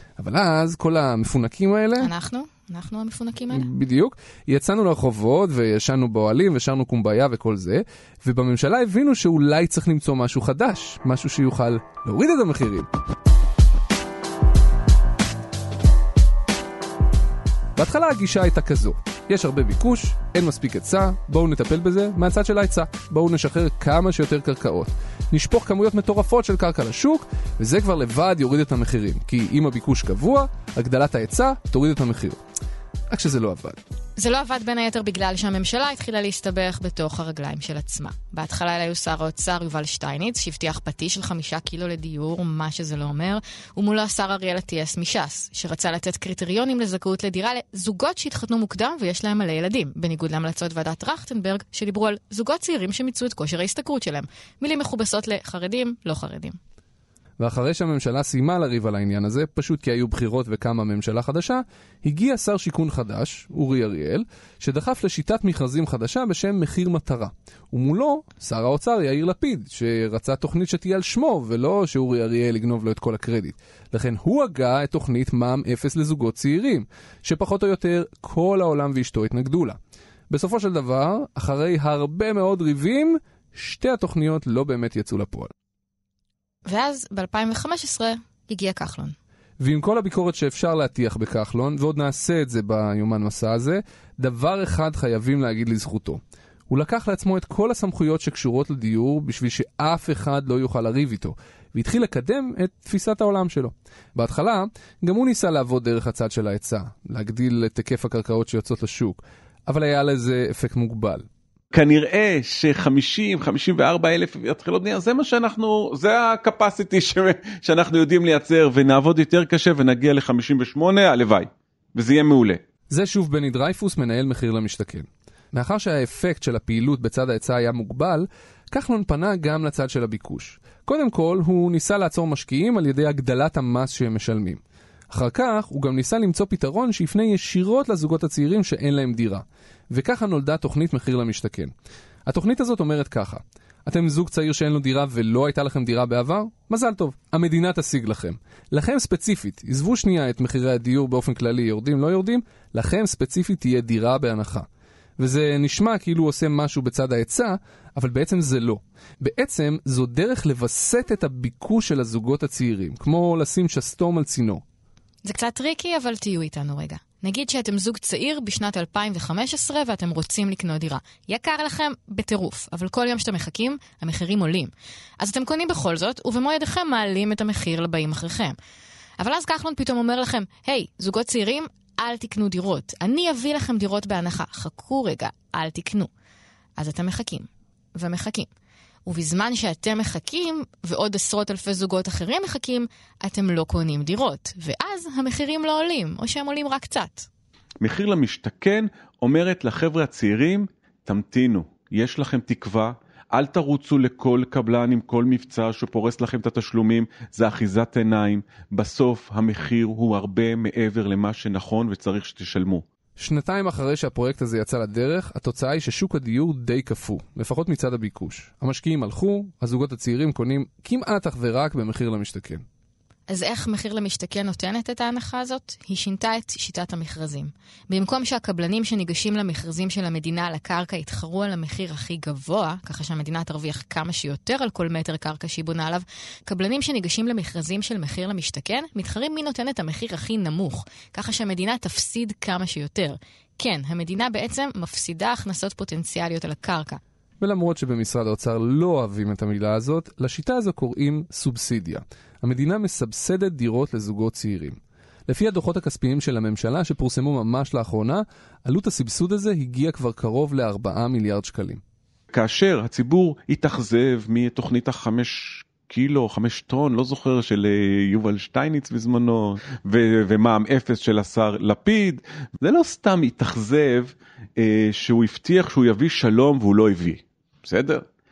אבל אז כל המפונקים האלה... אנחנו? אנחנו המפונקים האלה? בדיוק. יצאנו לרחובות וישנו באוהלים ושרנו קומביה וכל זה, ובממשלה הבינו שאולי צריך למצוא משהו חדש, משהו שיוכל להוריד את המחירים. בהתחלה הגישה הייתה כזו, יש הרבה ביקוש, אין מספיק היצע, בואו נטפל בזה מהצד של ההיצע. בואו נשחרר כמה שיותר קרקעות. נשפוך כמויות מטורפות של קרקע לשוק, וזה כבר לבד יוריד את המחירים. כי אם הביקוש קבוע, הגדלת ההיצע תוריד את המחיר. רק שזה לא עבד. זה לא עבד בין היתר בגלל שהממשלה התחילה להסתבך בתוך הרגליים של עצמה. בהתחלה היו שר האוצר יובל שטייניץ, שהבטיח פטיש של חמישה קילו לדיור, מה שזה לא אומר, ומולו השר אריאל אטיאס מש"ס, שרצה לתת קריטריונים לזכאות לדירה לזוגות שהתחתנו מוקדם ויש להם מלא ילדים, בניגוד להמלצות ועדת טרכטנברג, שדיברו על זוגות צעירים שמיצו את כושר ההשתכרות שלהם. מילים מכובסות לחרדים, לא חרדים. ואחרי שהממשלה סיימה לריב על העניין הזה, פשוט כי היו בחירות וקמה ממשלה חדשה, הגיע שר שיכון חדש, אורי אריאל, שדחף לשיטת מכרזים חדשה בשם מחיר מטרה. ומולו, שר האוצר יאיר לפיד, שרצה תוכנית שתהיה על שמו, ולא שאורי אריאל יגנוב לו את כל הקרדיט. לכן הוא הגה את תוכנית מע"מ אפס לזוגות צעירים, שפחות או יותר כל העולם ואשתו התנגדו לה. בסופו של דבר, אחרי הרבה מאוד ריבים, שתי התוכניות לא באמת יצאו לפועל. ואז ב-2015 הגיע כחלון. ועם כל הביקורת שאפשר להטיח בכחלון, ועוד נעשה את זה ביומן מסע הזה, דבר אחד חייבים להגיד לזכותו. הוא לקח לעצמו את כל הסמכויות שקשורות לדיור בשביל שאף אחד לא יוכל לריב איתו, והתחיל לקדם את תפיסת העולם שלו. בהתחלה, גם הוא ניסה לעבוד דרך הצד של ההיצע, להגדיל את היקף הקרקעות שיוצאות לשוק, אבל היה לזה אפקט מוגבל. כנראה ש-50, 54 אלף התחלות בנייה, זה מה שאנחנו, זה ש... שאנחנו יודעים לייצר ונעבוד יותר קשה ונגיע ל-58, הלוואי, וזה יהיה מעולה. זה שוב בני דרייפוס, מנהל מחיר למשתכן. מאחר שהאפקט של הפעילות בצד ההיצע היה מוגבל, כחלון פנה גם לצד של הביקוש. קודם כל, הוא ניסה לעצור משקיעים על ידי הגדלת המס שהם משלמים. אחר כך, הוא גם ניסה למצוא פתרון שיפנה ישירות לזוגות הצעירים שאין להם דירה. וככה נולדה תוכנית מחיר למשתכן. התוכנית הזאת אומרת ככה, אתם זוג צעיר שאין לו דירה ולא הייתה לכם דירה בעבר? מזל טוב, המדינה תשיג לכם. לכם ספציפית, עזבו שנייה את מחירי הדיור באופן כללי, יורדים, לא יורדים, לכם ספציפית תהיה דירה בהנחה. וזה נשמע כאילו הוא עושה משהו בצד ההיצע, אבל בעצם זה לא. בעצם זו דרך לווסת את הביקוש של הזוגות הצעירים, כמו לשים שסתום על צינור. זה קצת טריקי, אבל תהיו איתנו רגע. נגיד שאתם זוג צעיר בשנת 2015 ואתם רוצים לקנות דירה. יקר לכם בטירוף, אבל כל יום שאתם מחכים, המחירים עולים. אז אתם קונים בכל זאת, ובמו ידיכם מעלים את המחיר לבאים אחריכם. אבל אז כחלון פתאום אומר לכם, היי, hey, זוגות צעירים, אל תקנו דירות. אני אביא לכם דירות בהנחה. חכו רגע, אל תקנו. אז אתם מחכים, ומחכים. ובזמן שאתם מחכים, ועוד עשרות אלפי זוגות אחרים מחכים, אתם לא קונים דירות. ואז המחירים לא עולים, או שהם עולים רק קצת. מחיר למשתכן אומרת לחבר'ה הצעירים, תמתינו, יש לכם תקווה, אל תרוצו לכל קבלן עם כל מבצע שפורס לכם את התשלומים, זה אחיזת עיניים. בסוף המחיר הוא הרבה מעבר למה שנכון וצריך שתשלמו. שנתיים אחרי שהפרויקט הזה יצא לדרך, התוצאה היא ששוק הדיור די קפוא, לפחות מצד הביקוש. המשקיעים הלכו, הזוגות הצעירים קונים כמעט אך ורק במחיר למשתכן. אז איך מחיר למשתכן נותנת את ההנחה הזאת? היא שינתה את שיטת המכרזים. במקום שהקבלנים שניגשים למכרזים של המדינה על הקרקע יתחרו על המחיר הכי גבוה, ככה שהמדינה תרוויח כמה שיותר על כל מטר קרקע שהיא בונה עליו, קבלנים שניגשים למכרזים של מחיר למשתכן, מתחרים מי נותן את המחיר הכי נמוך, ככה שהמדינה תפסיד כמה שיותר. כן, המדינה בעצם מפסידה הכנסות פוטנציאליות על הקרקע. ולמרות שבמשרד האוצר לא אוהבים את המילה הזאת, לשיטה הזו קוראים סובסידיה. המדינה מסבסדת דירות לזוגות צעירים. לפי הדוחות הכספיים של הממשלה שפורסמו ממש לאחרונה, עלות הסבסוד הזה הגיעה כבר קרוב ל-4 מיליארד שקלים. כאשר הציבור התאכזב מתוכנית החמש קילו, חמש טון, לא זוכר, של אה, יובל שטייניץ בזמנו, ו- ומע"מ אפס של השר לפיד, זה לא סתם התאכזב אה, שהוא הבטיח שהוא יביא שלום והוא לא הביא, בסדר?